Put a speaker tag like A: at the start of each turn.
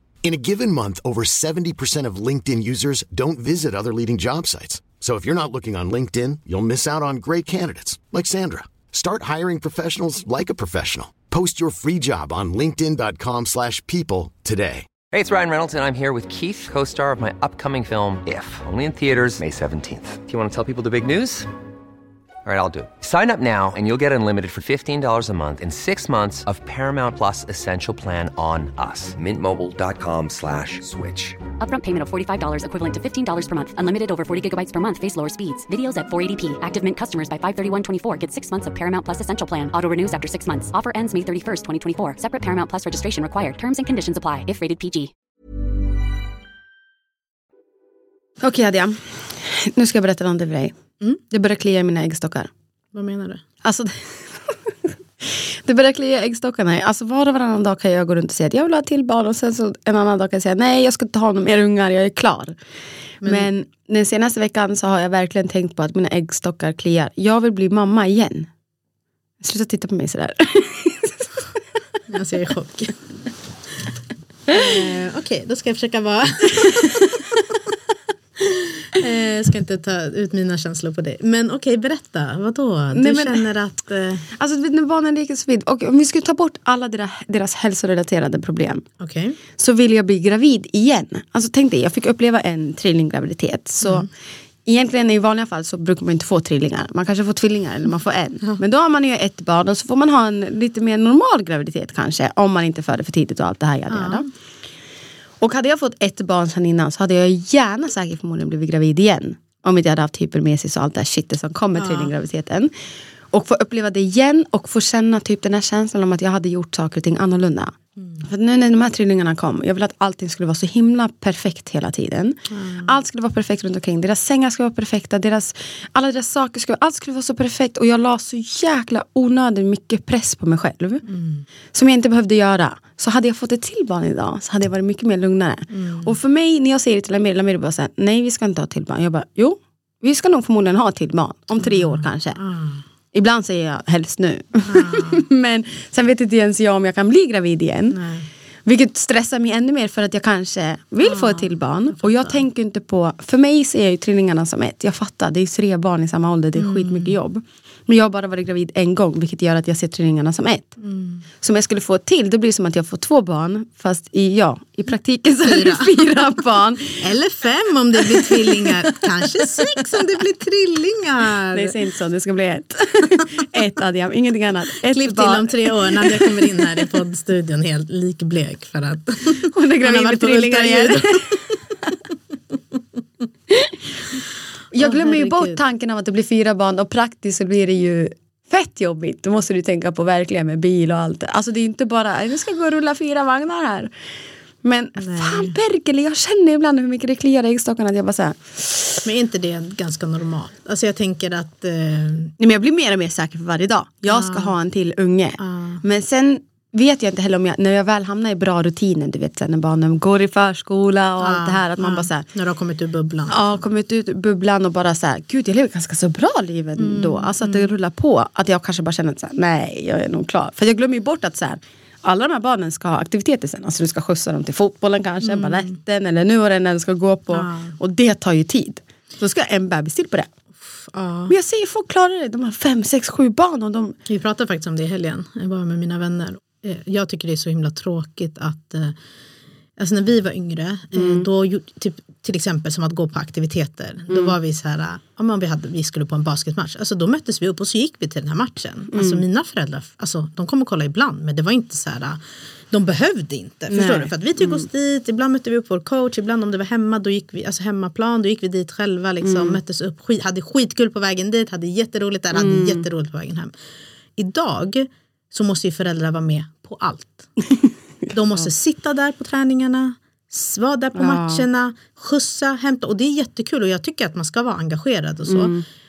A: In a given month, over 70% of LinkedIn users don't visit other leading job sites. So if you're not looking on LinkedIn, you'll miss out on great candidates like Sandra. Start hiring professionals like a professional. Post your free job on linkedin.com/people today.
B: Hey, it's Ryan Reynolds, and I'm here with Keith, co star of my upcoming film, If, only in theaters, May 17th. Do you want to tell people the big news? All right, I'll do it. Sign up now and you'll get unlimited for $15 a month in six months of Paramount Plus Essential Plan on us. Mintmobile.com slash switch.
C: Upfront payment of $45 equivalent to $15 per month. Unlimited over 40 gigabytes per month. Face lower speeds. Videos at 480p. Active Mint customers by 531.24 get six months of Paramount Plus Essential Plan. Auto renews after six months. Offer ends May 31st, 2024. Separate Paramount Plus registration required. Terms and conditions apply if rated PG.
D: Okej Adja, nu ska jag berätta någonting för dig. Det börjar klia i mina äggstockar.
E: Vad menar du?
D: Alltså, det börjar klia i äggstockarna. Alltså var och varannan dag kan jag gå runt och säga att jag vill ha till barn och sen så en annan dag kan jag säga nej jag ska inte ha några mer ungar, jag är klar. Men, den senaste veckan så har jag verkligen tänkt på att mina äggstockar kliar. Jag vill bli mamma igen. Sluta titta på mig sådär.
E: Alltså jag är i chock. eh, Okej, då ska jag försöka vara... eh, ska inte ta ut mina känslor på det. Men okej, berätta. Vadå? Du
D: Nej, men-
E: känner att... Eh,
D: Alltså när barnen leker så vitt. Och om vi skulle ta bort alla deras, deras hälsorelaterade problem.
E: okej.
D: så vill jag bli gravid igen. Alltså tänk dig, jag fick uppleva en trillinggraviditet. Så egentligen i vanliga fall så brukar man inte få trillingar. Man kanske får tvillingar eller man får en. Men då har man ju ett barn och så får man ha en lite mer normal graviditet kanske. Om man inte föder för tidigt och allt det här. Jada. Och hade jag fått ett barn sedan innan så hade jag gärna säkert förmodligen blivit gravid igen. Om inte jag hade haft hypermesis och allt det här shitet som kom med trillinggraviditeten. Och få uppleva det igen och få känna typ den här känslan om att jag hade gjort saker och ting annorlunda. För att nu när de här trillingarna kom, jag ville att allting skulle vara så himla perfekt hela tiden. Allt skulle vara perfekt runt omkring. Deras sängar skulle vara perfekta, deras, alla deras saker skulle, allt skulle vara så perfekt. Och jag la så jäkla onödigt mycket press på mig själv. Som jag inte behövde göra. Så hade jag fått ett till barn idag så hade jag varit mycket mer lugnare. Och för mig, när jag säger det till Amir, Amir bara säger nej vi ska inte ha ett till barn. Jag bara, jo, vi ska nog förmodligen ha ett till barn. Om tre år kanske. Ibland säger jag helst nu. Men sen vet inte ens jag om jag kan bli gravid igen. Vilket stressar mig ännu mer för att jag kanske vill få ett till barn. och jag tänker inte på, för mig ser jag ju trillingarna som ett. Jag fattar, det är tre barn i samma ålder, det är skitmycket jobb. Men jag har bara varit gravid en gång vilket gör att jag ser trillingarna som ett. Så om jag skulle få ett till, då blir det som att jag får två barn. Fast i, ja, i praktiken så är det fyra barn.
E: Eller fem om det blir tvillingar. Kanske sex om det blir trillingar.
D: Nej, säg inte så, det ska bli ett. ett Adjam, ingenting annat. Ett
E: Klipp till
D: barn.
E: om tre år när jag kommer in här i poddstudion helt likblek för att
D: Hon är gravid med trillingar igen. Jag glömmer ju bort tanken av att det blir fyra barn och praktiskt så blir det ju fett jobbigt. Då måste du tänka på verkligen med bil och allt. Alltså det är inte bara, nu ska jag gå och rulla fyra vagnar här. Men fan Berkel, jag känner ibland hur mycket det kliar i äggstockarna att jag bara såhär,
E: Men är inte det ganska normalt? Alltså jag tänker att... Eh,
D: nej men jag blir mer och mer säker för varje dag. Jag ska ha en till unge. Men sen vet jag inte heller om jag, när jag väl hamnar i bra rutiner, du vet så här, när barnen går i förskola och allt det här, att man bara såhär,
E: när du har kommit ur bubblan.
D: ja, kommit ut ur bubblan och bara så här, gud jag lever ganska så bra liv ändå. Alltså att det rullar på. Att jag kanske bara känner att så här, nej jag är nog klar. För jag glömmer ju bort att så här, alla de här barnen ska ha aktiviteter sen. Alltså du ska skjutsa dem till fotbollen kanske, mm. baletten eller nu och den den ska gå på. Och det tar ju tid. Då ska en bebis till på det.
E: Ja.
D: Men jag ser folk klarar det. De har fem, sex, sju barn. Och de,
E: Vi pratade faktiskt om det i helgen. Jag var med mina vänner. Eh, Jag tycker det är så himla tråkigt att eh, Alltså när vi var yngre, eh, då, ju- typ, till exempel som att gå på aktiviteter. Då var vi så här, men vi, hade, vi skulle på en basketmatch. Alltså då möttes vi upp och så gick vi till den här matchen. Alltså mina föräldrar, alltså, de kom och kollade ibland. Men det var inte så här, de behövde inte. Förstår du? För att vi tog oss dit, ibland mötte vi upp vår coach, ibland om det var hemma, då gick vi, alltså hemmaplan, då gick vi dit själva. Liksom, Möttes upp, skit, hade skitkul på vägen dit, hade jätteroligt där, hade jätteroligt på vägen hem. Idag så måste ju föräldrar vara med på allt. De måste sitta där på träningarna, vara där på
D: Ja.
E: matcherna, skjutsa, hämta. Och det är jättekul och jag tycker att man ska vara engagerad och så.